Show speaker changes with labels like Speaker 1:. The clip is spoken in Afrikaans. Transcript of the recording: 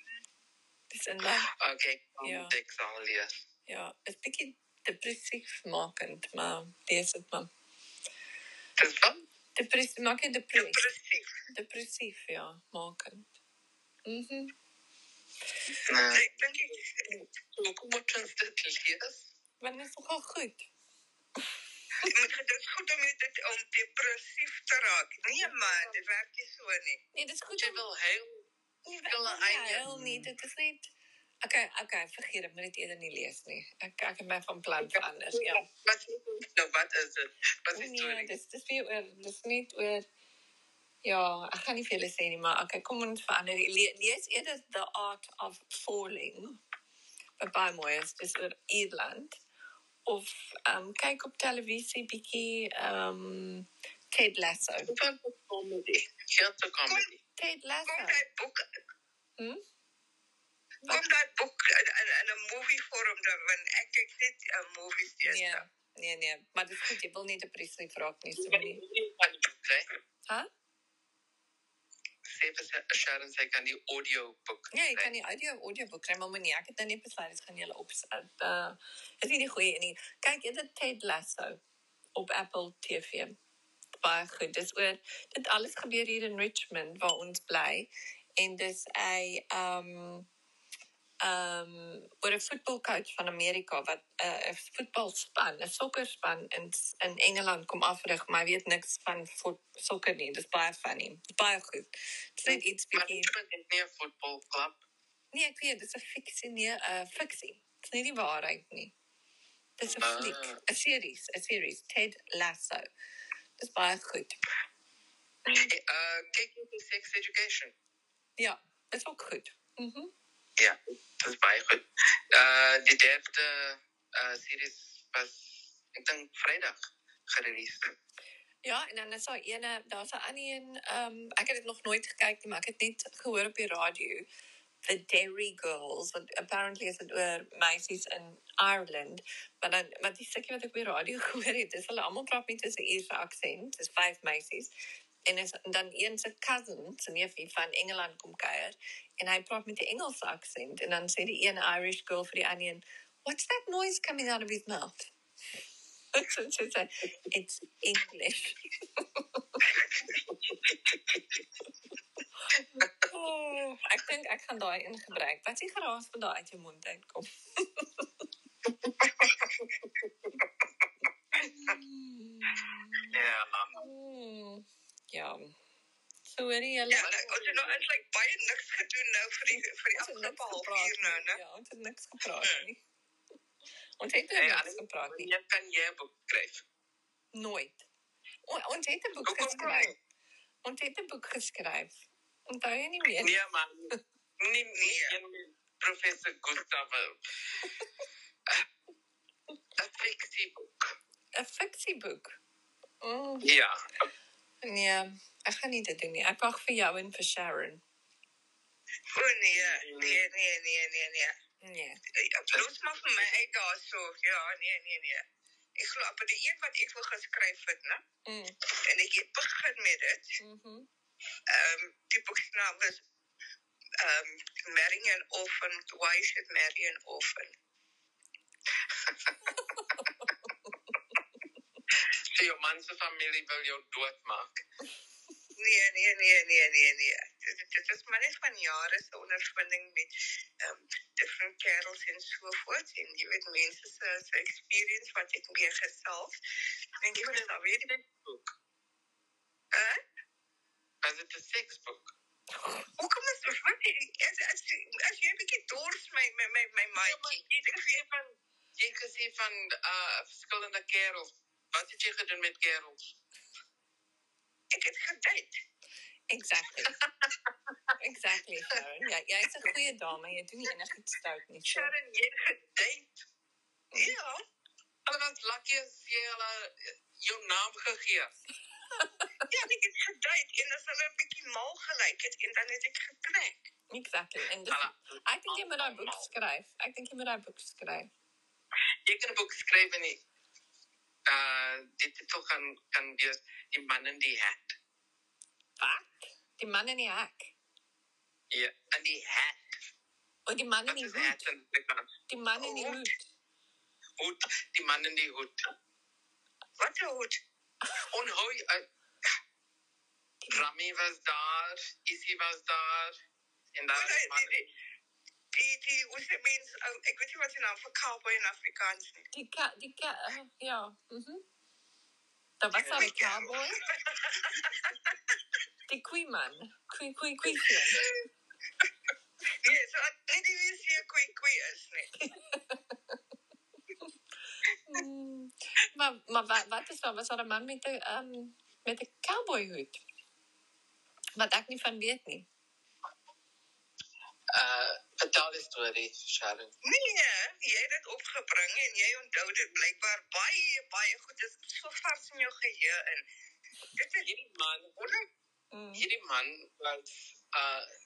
Speaker 1: Dis en dan
Speaker 2: Okay, kom
Speaker 1: Ja.
Speaker 2: Ah, ek sal lees.
Speaker 1: ja, is bietjie depressief makend, maar lees dit maar.
Speaker 2: Dis wat?
Speaker 1: Depressief maak jy depressief,
Speaker 3: Depressief.
Speaker 1: depressief ja, makend. Mhm.
Speaker 2: Nee.
Speaker 3: Ek dink ek
Speaker 2: Hoekom moet ons dit lees?
Speaker 1: Want dit is nogal goed.
Speaker 3: moet dit is goed om jy dit om depressief te raak. Nee man, dit werk nie so nie.
Speaker 1: Nee, dit is goed
Speaker 2: Jy
Speaker 1: om
Speaker 2: wil heel
Speaker 1: nie
Speaker 2: wil einde.
Speaker 1: huil nie, dit is net Okay, okay, vergeet dit, moet dit eerder nie lees nie. Ek ek het my van plan verander. Ja.
Speaker 2: Wat nou wat is dit? Wat is die
Speaker 1: Nee,
Speaker 2: storie?
Speaker 1: dis dis weer oor dis net oor ja, ek gaan nie vir julle sê nie, maar okay, kom ons verander. Le lees eerder The Art of Falling. By baie mooi is dis oor Ierland of ehm um, kyk op televisie bietjie ehm um, Ted Lasso.
Speaker 2: Wat is comedy? Heel te comedy.
Speaker 1: Ted
Speaker 3: Kom
Speaker 1: Lasso.
Speaker 3: daai boek,
Speaker 1: Hm?
Speaker 3: kom daai boek in in, in 'n movie vorm dan want ek kyk net 'n movies teens.
Speaker 1: Nee, nee nee, maar dit is goed, jy wil nie depressief raak nie, so nie. Hæ?
Speaker 2: Sê vir sy- Sharon sy kan die audio boek.
Speaker 1: Ja, jy kan die audio audioboek kry, maar moenie ek het nou net besluit dit gaan julle opsit. Uh is nie die goeie een nie. Kyk, dit Ted Lasso op Apple TV. Baie goed. Dis oor dit alles gebeur hier in Richmond waar ons bly en dis 'n um um oor 'n voetbalcoach van Amerika wat 'n uh, voetbalspan, 'n sokkerspan in in Engeland kom afrig, maar hy weet niks van voet, sokker nie. Dis baie funny. Baie goed. Dit is net iets
Speaker 2: Maar
Speaker 1: bietjie
Speaker 2: Richmond het nie 'n voetbalklub.
Speaker 1: Nee, ek weet, dit is 'n fiksie, nee, 'n fiksie. Dit is nie die waarheid nie. Dit is 'n
Speaker 2: Ah.
Speaker 1: fliek, 'n series, 'n series Ted Lasso. Dis baie goed.
Speaker 2: Uh, kyk jy vir sex education?
Speaker 1: Ja, is ook goed. Mhm.
Speaker 2: Ja, dis baie goed. Uh die derde uh series was ek dink Vrydag gereleased.
Speaker 1: Ja, en dan is daar eene, daar's 'n ander een, ehm um, ek het dit nog nooit gekyk nie, maar ek het net gehoor op die radio The Dairy Girls wat apparently is dit oor meisies in Ireland, maar dan wat die stukkie wat ek op die radio gehoor het, is hulle almal praat met 'n Ierse aksent, dis vyf meisies. En is en dan een se cousin, sy neefie van Engeland kom kuier en hy praat met 'n Engelse aksent en dan sê die een Irish girl vir die ander een, "What's that noise coming out of his mouth?" so sy sê, "It's English." Oh, dink ek gaan daai een gebruik. Wat s'ie geraas van daai uit jou mond uitkom?
Speaker 2: Ja,
Speaker 1: Hmm. Ja. So hoorie
Speaker 3: Ja,
Speaker 1: julle.
Speaker 3: nou, ons het nou eintlik baie niks gedoen nou vir die vir die
Speaker 1: Ons het niks
Speaker 3: afgelope halfuur nou,
Speaker 1: gepraat nie.
Speaker 3: né? Hmm.
Speaker 1: Ja, ons het niks gepraat nie. Ons
Speaker 3: Ja,
Speaker 1: het
Speaker 2: Hey,
Speaker 1: hey, niks
Speaker 2: Annelie,
Speaker 1: gepraat nie.
Speaker 2: wanneer kan jy 'n boek skryf?
Speaker 1: Nooit. O, ons het 'n boek
Speaker 2: Hoekom
Speaker 1: geskryf. Ons het 'n boek geskryf. Onthou jy nie meer nie?
Speaker 2: Nee man, nie nie een met professor Gustav. Dit fiksie boek.
Speaker 1: 'n Fiksieboek. O, oh,
Speaker 2: Ja.
Speaker 1: nee, ek gaan nie dit doen nie. Ek wag vir jou en vir Sharon.
Speaker 3: O nee, nee, nee, nee, nee, nee.
Speaker 1: Nee.
Speaker 3: Los maar vir my uit daarso. Ja, nee, nee, nee. Ek glo amper die een wat ek wil geskryf het, né?
Speaker 1: Mm.
Speaker 3: En ek het begin met dit.
Speaker 1: Mhm.
Speaker 3: Ehm um, die boek se naam was ehm um, Marrying an Orphan, Why You Should Marry an Orphan.
Speaker 2: So jou man se familie wil jou doodmaak.
Speaker 3: Nee, nee, nee, nee, nee, nee. Dit, dit- dit is maar net van jare se ondervinding met ehm different kerels en so voort en jy weet mense se se experience wat ek mee gesels. Dink ek nou was alweer die
Speaker 2: Boek.
Speaker 3: Hæ?
Speaker 2: Was dit 'n seksboek?
Speaker 3: Hoe kom dit wat jy as as as jy 'n bietjie dors my my my my
Speaker 2: Ja, maar
Speaker 3: maatjie.
Speaker 2: jy het gesê van jy het gesê van uh verskillende kerels. Wat het jy gedoen met kerels?
Speaker 3: Ek het gedate.
Speaker 1: Exactly. Exactly, Sharon. Ja, jy's 'n goeie dame. Jy doen nie enigiets stout nie. So.
Speaker 3: Sharon, jy het gedate. Ja,
Speaker 2: Hulle was lucky as jy hulle eh, jou naam gegee.
Speaker 3: ja, ek het gedate en as hulle 'n bietjie mal gelyk het en dan het ek getrek.
Speaker 1: Exactly. En dis
Speaker 2: Hulle
Speaker 1: Ek dink jy moet daai boek skryf. Ek dink jy moet daai boek skryf.
Speaker 2: jy kan 'n boek skryf en die uh dit titel kan kan wees die man in die hat.
Speaker 1: Wat? Die man in die hek.
Speaker 2: Ja, in die hat.
Speaker 1: O, die man
Speaker 2: Wat
Speaker 1: in die
Speaker 2: is hat
Speaker 1: hoed.
Speaker 2: in Afrikaans?
Speaker 1: Die man in die
Speaker 3: Hoed.
Speaker 1: hoed.
Speaker 2: Hoed, die man in die hoed.
Speaker 3: Wat 'n hoed.
Speaker 2: Onhou uh, Rami was daar, Issy was daar en daar
Speaker 3: Maar
Speaker 2: was
Speaker 3: die-
Speaker 2: man.
Speaker 3: die- die- Die die hoe se mens ou, ek weet nie wat die naam vir cowboy in Afrikaans is.
Speaker 1: Die ka, die ka, uh, ja. Mhm. Daar was daar 'n cowboy. Die koeiman. Koei koei koei. seun.
Speaker 3: Nee, so ek weet nie wie se koei koei is nie.
Speaker 1: Mm. Maar maar wat wat is daar? Was daar 'n man met 'n ehm um, met 'n cowboy hoed? Wat ek nie van weet nie.
Speaker 2: Uh vertel die storie, Sharon.
Speaker 3: Nee, jy het dit opgebring en jy onthou dit blykbaar baie baie goed. Dit is so vars in jou geheue in. Dit is
Speaker 2: Hierdie man,
Speaker 3: wonder
Speaker 1: Mm.
Speaker 2: hierdie man was uh